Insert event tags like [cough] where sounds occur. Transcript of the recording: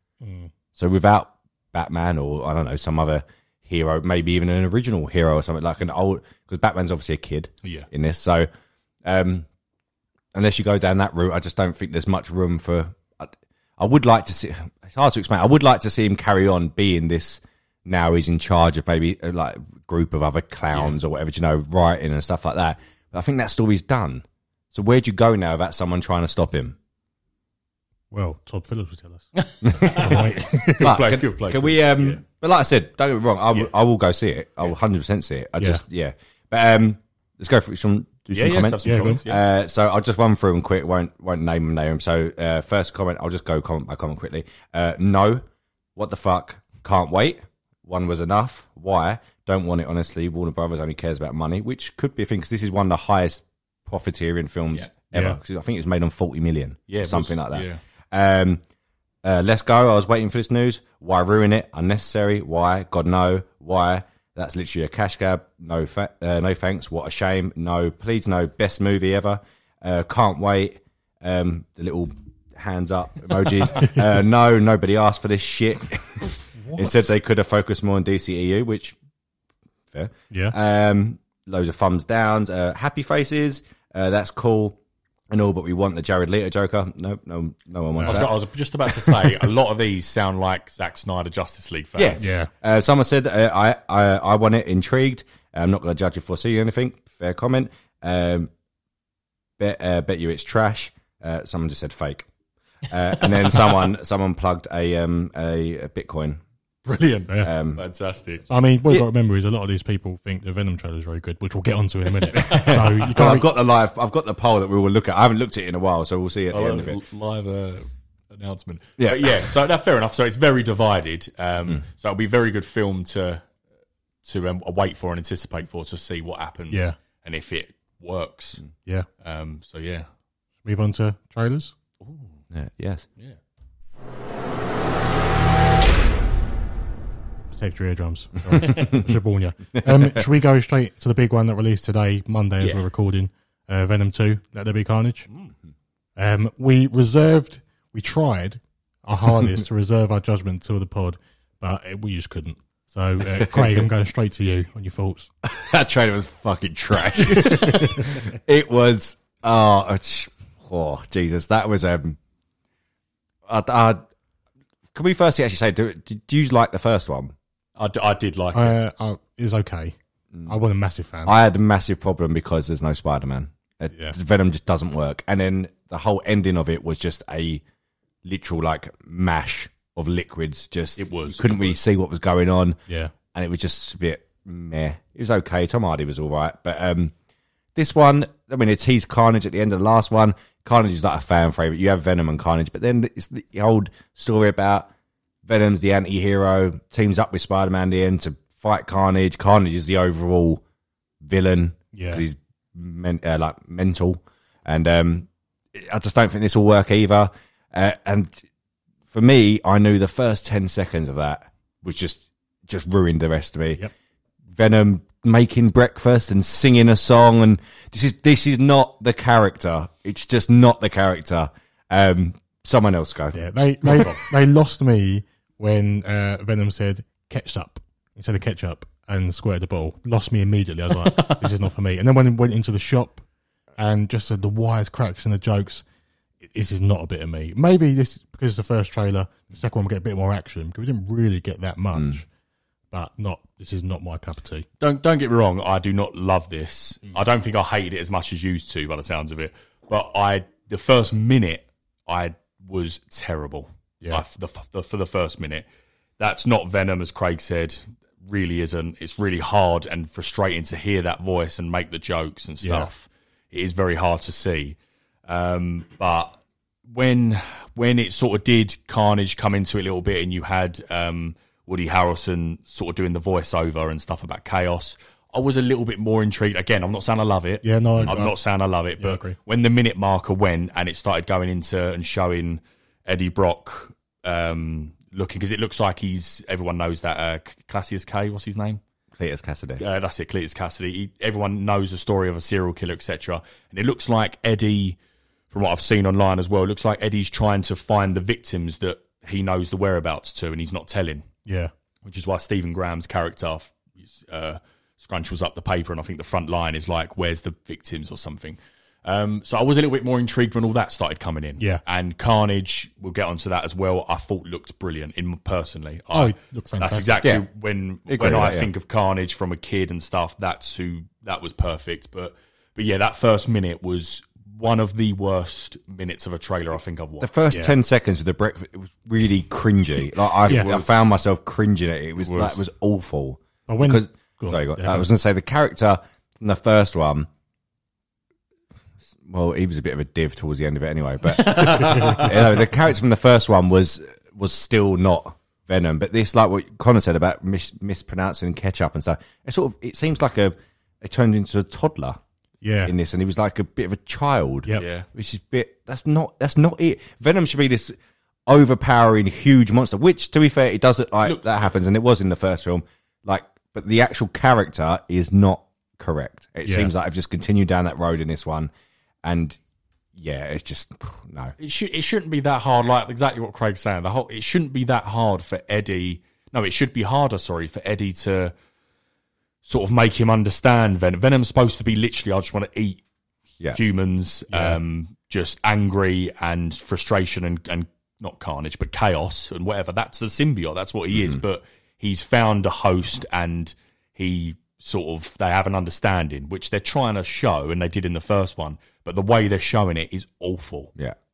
so without Batman or I don't know some other hero maybe even an original hero or something like an old because Batman's obviously a kid Yeah. in this so um unless you go down that route, I just don't think there's much room for. I, I would like to see. It's hard to explain. I would like to see him carry on being this. Now he's in charge of maybe uh, like a group of other clowns or whatever, you know, writing and stuff like that. But I think that story's done. So where'd you go now without someone trying to stop him? Well, Todd Phillips will [laughs] tell us. Oh, Right. But play, can, good play, can Phil. we? Um, But like I said, don't get me wrong. I will- I will go see it. I will hundred percent see it. I just yeah. But um, let's go through some do Yeah, some yeah, comments. some Yeah, comments, yeah. Uh, so I'll just run through them quick. Won't won't name them. Name them. So uh, first comment. I'll just go comment by comment quickly. Uh, no, what the fuck? Can't wait. One was enough. Why? Don't want it. Honestly, Warner Brothers only cares about money, which could be a thing because this is one of the highest profiteering films ever. Yeah. 'Cause I think it was made on forty million. Yeah, or it something was, like that. Um, uh, let's go. I was waiting for this news. Why ruin it? Unnecessary. Why? God no. Why? That's literally a cash grab. No, fa- uh, no thanks. What a shame. No, please no. Best movie ever. Uh, can't wait. Um, the little hands up emojis. [laughs] uh, no, nobody asked for this shit. Instead, they could have focused more on DCEU, which fair. [laughs] Yeah. Um, loads of thumbs downs. Uh, happy faces. Uh, that's cool. And all, but we want the Jared Leto Joker. No, no, no one I wants was, that. I was just about to say a lot of these sound like Zack Snyder Justice League fans. Yeah, Yeah. Uh, someone said uh, I, I I want it intrigued. I'm not going to judge you for seeing anything. Fair comment. Um, bet uh, bet you it's trash. Uh, someone just said fake, uh, and [laughs] then someone someone plugged a um a, a Bitcoin. Brilliant, Yeah. um, fantastic. I mean, what you've got to remember is a lot of these people think the Venom trailer is very good, which we'll get onto in a minute. [laughs] so you can't. Well, I've got the live. I've got the poll that we will look at. I haven't looked at it in a while, so we'll see at the end of it. live uh, announcement. Yeah. Hmm. Yeah, but yeah. So that's fair enough. So it's very divided. Um, So it'll be a very good film to to um, wait for and anticipate for to see what happens. Yeah. and if it works. yeah. Hmm. Um, so yeah, Move on to trailers. Yeah, yes. Protect your eardrums. Sorry. Should have warned you. Um, should we go straight to the big one that released today, Monday, as Yeah. we're recording? Uh, Venom 2, Let There Be Carnage. Um, we reserved, we tried our hardest to reserve our judgment till the pod, but uh, we just couldn't. So, uh, Craig, I'm going straight to you on your thoughts. [laughs] That trailer was fucking trash. it was. Oh, it's- oh, Jesus, that was. Um, I, I, can we firstly actually say, do, do you like the first one? [laughs] I, d- I did like it. Uh, uh, it's okay. I wasn't a massive fan. I had a massive problem because there's no Spider Man. Yeah. Venom just doesn't work, and then the whole ending of it was just a literal like mash of liquids. Just It was. you couldn't It really see what was going on. yeah. and it was just a bit meh. It was okay. Tom Hardy was all right, but um, this one, I mean, it teased Carnage at the end of the last one. Carnage is like a fan favorite. You have Venom and Carnage, but then it's the old story about Venom's the anti-hero, teams up with Spider-Man at the end to fight Carnage. Carnage is the overall villain. Yeah. 'cause he's men, uh, like mental, and um, I just don't think this will work either. Uh, and for me, I knew the first ten seconds of that was just just ruined the rest of me. Yep. Venom making breakfast and singing a song, and this is this is not the character. It's just not the character. Um, someone else go. Yeah, they they, they lost me when uh, Venom said ketchup instead of ketchup and squared the ball. Lost me immediately. I was like, this is not for me. And then when it went into the shop and just said the wise cracks and the jokes, this is not a bit of me. Maybe this because it's the first trailer, the second one will get a bit more action because we didn't really get that much. But not this is not my cup of tea. Don't don't get me wrong. I do not love this. I don't think I hated it as much as you two, by the sounds of it. But I, the first minute, I was terrible. Yeah. Like, for the, for, for the first minute, that's not Venom, as Craig said. Really isn't. It's really hard and frustrating to hear that voice and make the jokes and stuff. It is very hard to see. Um, but when when it sort of did Carnage come into it a little bit, and you had um, Woody Harrelson sort of doing the voiceover and stuff about chaos, I was a little bit more intrigued. Again, I'm not saying I love it. Yeah, no, I- I'm I- not saying I love it. I But agree. when the minute marker went and it started going into and showing Eddie Brock um, looking, because it looks like he's everyone knows that uh, Cassius K. What's his name? Cletus Cassidy. uh, that's it, Cletus Cassidy. He, everyone knows the story of a serial killer, etc. And it looks like Eddie, from what I've seen online as well, it looks like Eddie's trying to find the victims that he knows the whereabouts to, and he's not telling. Yeah, Which is why Stephen Graham's character uh, scrunches up the paper, and I think the front line is like, "Where's the victims?" or something. Um, so I was a little bit more intrigued when all that started coming in. Yeah. and Carnage, we'll get onto that as well. I thought looked brilliant in personally. Oh, I- he looked fantastic. That's exactly Yeah. when Agree when with I that, yeah. think of Carnage from a kid and stuff. That's who that was perfect. But but yeah, that first minute was one of the worst minutes of a trailer I think I've watched. The first ten seconds of the breakfast it was really cringy. Like I, Yeah. I found myself cringing at it. It was, Was. that was awful. But when- because, go on. sorry, go on. Yeah, I was going to say the character in the first one. Well, he was a bit of a div towards the end of it anyway. [laughs] But [laughs] you know, the character from the first one was was still not Venom. But this, like what Connor said about mis- mispronouncing ketchup and stuff, it sort of it seems like a it turned into a toddler yeah, in this, and he was like a bit of a child. Yep. Yeah. which is bit. That's not. That's not it. Venom should be this overpowering huge monster. Which, to be fair, it does look like that happens, and it was in the first film. Like, but the actual character is not correct. It Yeah. seems like I've just continued down that road in this one, and yeah, it's just [sighs] no. it should it shouldn't be that hard. Like exactly what Craig's saying. The whole it shouldn't be that hard for Eddie. No, it should be harder. Sorry for Eddie to sort of make him understand. Venom. Venom's supposed to be literally. I just want to eat Yeah. humans. Um, just angry and frustration and and not carnage, but chaos and whatever. That's the symbiote. That's what he is. Mm-hmm. But he's found a host and he sort of they have an understanding which they're trying to show and they did in the first one but the way they're showing it is awful Yeah.